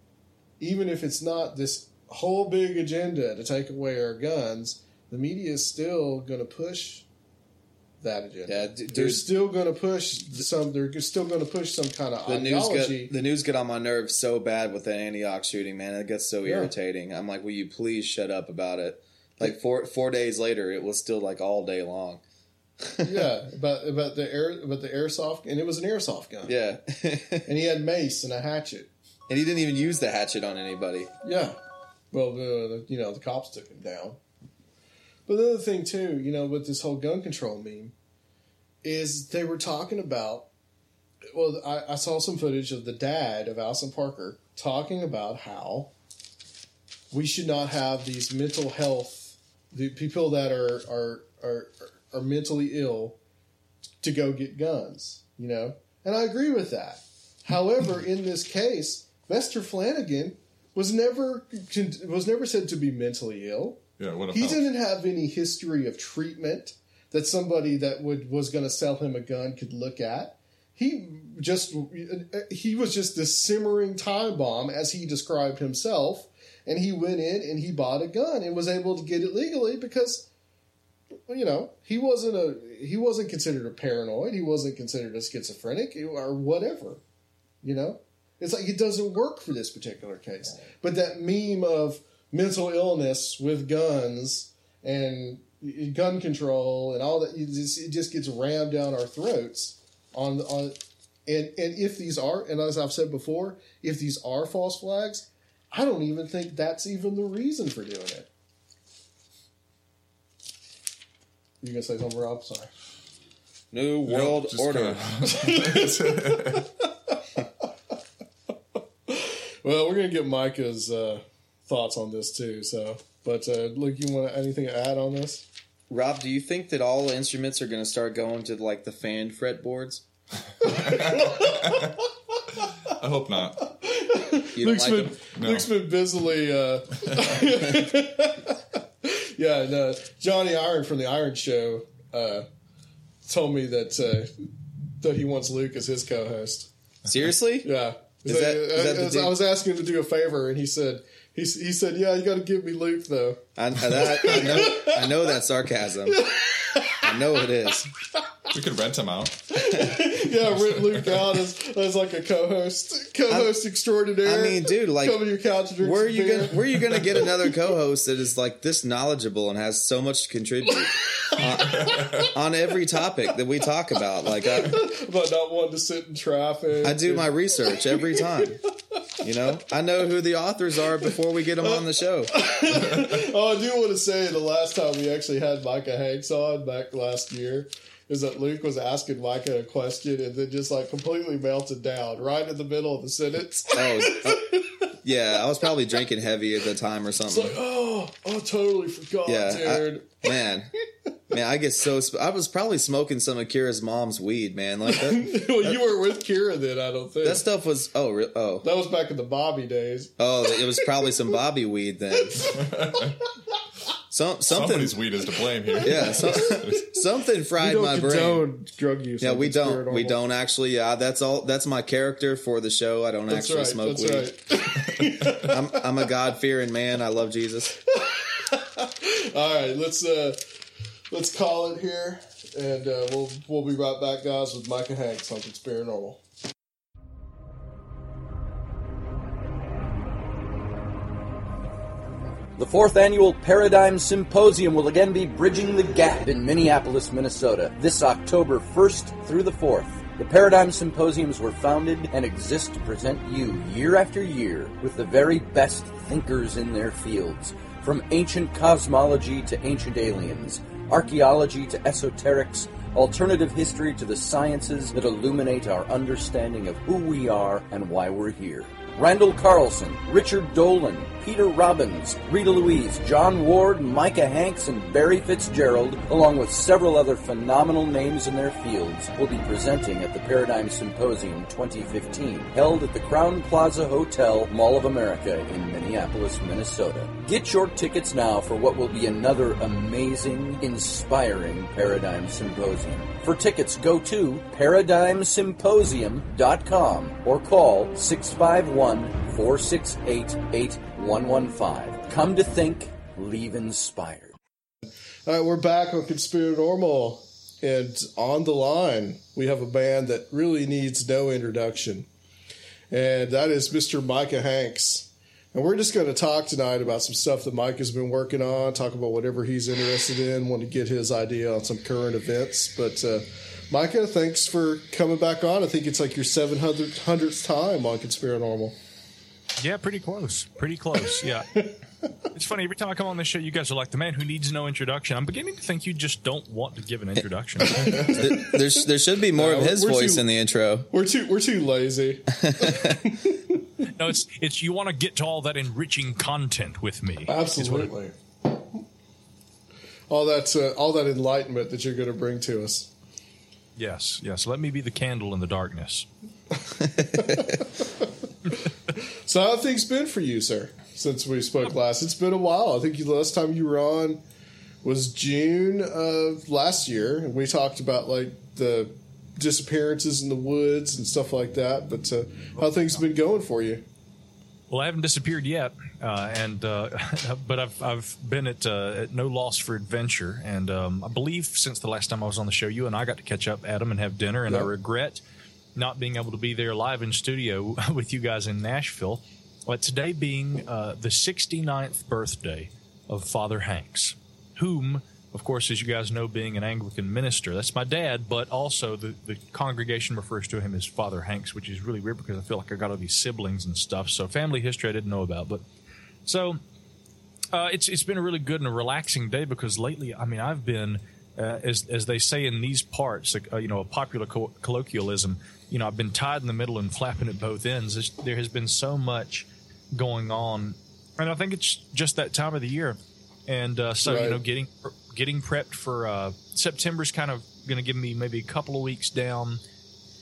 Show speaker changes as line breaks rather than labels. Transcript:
even if it's not this whole big agenda to take away our guns, the media is still going to push that agenda.
Yeah, d-
they're still going to push some. They're still going to push some kind of
The news
ideology.
get the news get on my nerves so bad with that Antioch shooting, man. It gets so
Yeah.
irritating. I'm like, will you please shut up about it? Like four four days later, it was still like all day long.
yeah, but about the air about the airsoft, and it was an airsoft gun.
Yeah,
and he had mace and a hatchet.
and he didn't even use the hatchet on anybody.
Yeah, well, the, you know, the cops took him down. But the other thing too, you know, with this whole gun control meme, is they were talking about. Well, I, I saw some footage of the dad of Allison Parker talking about how we should not have these mental health, the people that are are are are mentally ill, to go get guns. You know, and I agree with that. However, in this case, Vester Flanagan was never was never said to be mentally ill.
Yeah, what
He didn't have any history of treatment that somebody that would was going to sell him a gun could look at. He just he was just this simmering time bomb as he described himself, and he went in and he bought a gun and was able to get it legally because you know he wasn't a he wasn't considered a paranoid, he wasn't considered a schizophrenic or whatever. You know, it's like it doesn't work for this particular case. But that meme of mental illness with guns and gun control and all that, it just, it just gets rammed down our throats. On on, and and if these are, and as I've said before, if these are false flags, I don't even think that's even the reason for doing it. You gonna say something, Rob? Sorry.
New world
just
order.
Well, we're gonna get Micah's uh, thoughts on this too. So, but uh, Luke, you want anything to add on this?
Rob, do you think that all instruments are going to start going to like the fan fretboards?
I hope not.
You don't
Luke's
like
been?
No.
Luke's been busily. Uh, yeah, no. Johnny Iron from the Iron Show uh, told me that uh, that he wants Luke as his co-host.
Seriously?
Yeah.
Is that- is that
I, I was asking him to do a favor, and he said he, he said, "Yeah, you got to give me Luke though."
I, that, I know. I know that's sarcasm. I know it is.
We could rent him out.
Yeah, rent Luke out as, as like a co-host, co-host extraordinaire.
I mean, dude, like,
come to your couch and drink
Where are
some
you
beer.
gonna Where are you gonna get another co-host that is like this knowledgeable and has so much to contribute on, on every topic that we talk about? Like, I,
about not wanting to sit in traffic?
I do my research every time. You know, I know who the authors are before we get them on the show.
Oh, I do want to say the last time we actually had Micah Hanks on back last year is that Luke was asking Micah a question and then just like completely melted down right in the middle of the sentence.
Oh, uh, yeah, I was probably drinking heavy at the time or
It's
something.
like, oh, oh, totally forgot,
Yeah, I-
dude.
Man, man, I get so. Sp- I was probably smoking some of Kira's mom's weed, man. Like that.
well, you were with Kira then, I don't think.
That stuff was. Oh, re- oh,
that was back in the Bobby days.
oh! It was probably some Bobby weed then. Some something.
Somebody's weed is to blame here.
Yeah, so, something fried my brain.
drug use.
Yeah, we don't. We don't actually. Yeah, that's all. That's my character for the show. I don't
That's
actually
right.
smoke
that's
weed.
right.
I'm, I'm a God fearing man. I love Jesus.
All right, let's uh, let's call it here, and uh, we'll we'll be right back, guys, with Micah Hanks on Conspiranormal.
The fourth annual Paradigm Symposium will again be bridging the gap in Minneapolis, Minnesota, this October 1st through the 4th. The Paradigm Symposiums were founded and exist to present you year after year with the very best thinkers in their fields, from ancient cosmology to ancient aliens, archaeology to esoterics, alternative history to the sciences that illuminate our understanding of who we are and why we're here. Randall Carlson, Richard Dolan, Peter Robbins, Rita Louise, John Ward, Micah Hanks, and Barry Fitzgerald, along with several other phenomenal names in their fields, will be presenting at the Paradigm Symposium 2015, held at the Crowne Plaza Hotel, Mall of America in Minneapolis, Minnesota. Get your tickets now for what will be another amazing, inspiring Paradigm Symposium. For tickets, go to ParadigmSymposium.com or call 651 468 8115. Come to think, leave inspired.
All right, we're back on Conspiracy Normal, and on the line we have a band that really needs no introduction, and that is Mr. Micah Hanks. And we're just going to talk tonight about some stuff that Mike has been working on, talk about whatever he's interested in, want to get his idea on some current events. But uh, Micah, thanks for coming back on. I think it's like your 700th time on Conspiracy Normal.
Yeah, pretty close. Pretty close. Yeah. it's funny. Every time I come on this show, you guys are like the man who needs no introduction. I'm beginning to think you just don't want to give an introduction.
There's, there should be more
No,
of his voice
too-
in the intro.
We're too we're too lazy.
no, it's it's you want to get to all that enriching content with me. it-
Absolutely. All that uh, all that enlightenment that you're going to bring to us.
Yes, yes. Let me be the candle in the darkness.
So how have things been for you, sir? Since we spoke last, it's been a while. I think the last time you were on was June of last year, and we talked about like the disappearances in the woods and stuff like that. But uh, how things been going for you?
Well, I haven't disappeared yet, uh, and uh, but I've I've been at, uh, at no loss for adventure, and um, I believe since the last time I was on the show, you and I got to catch up, Adam, and have dinner, and I regret not being able to be there live in studio with you guys in Nashville. But today being uh, the 69th birthday of Father Hanks, whom, of course, as you guys know, being an Anglican minister, that's my dad, but also the, the congregation refers to him as Father Hanks, which is really weird because I feel like I got all these siblings and stuff. So family history I didn't know about, but so uh, it's it's been a really good and a relaxing day because lately, I mean, I've been uh, as as they say in these parts, uh, you know, a popular co- colloquialism. You know, I've been tied in the middle and flapping at both ends. There's, there has been so much going on, and I think it's just that time of the year. And uh, so, you know, getting getting prepped for uh, September's kind of going to give me maybe a couple of weeks down.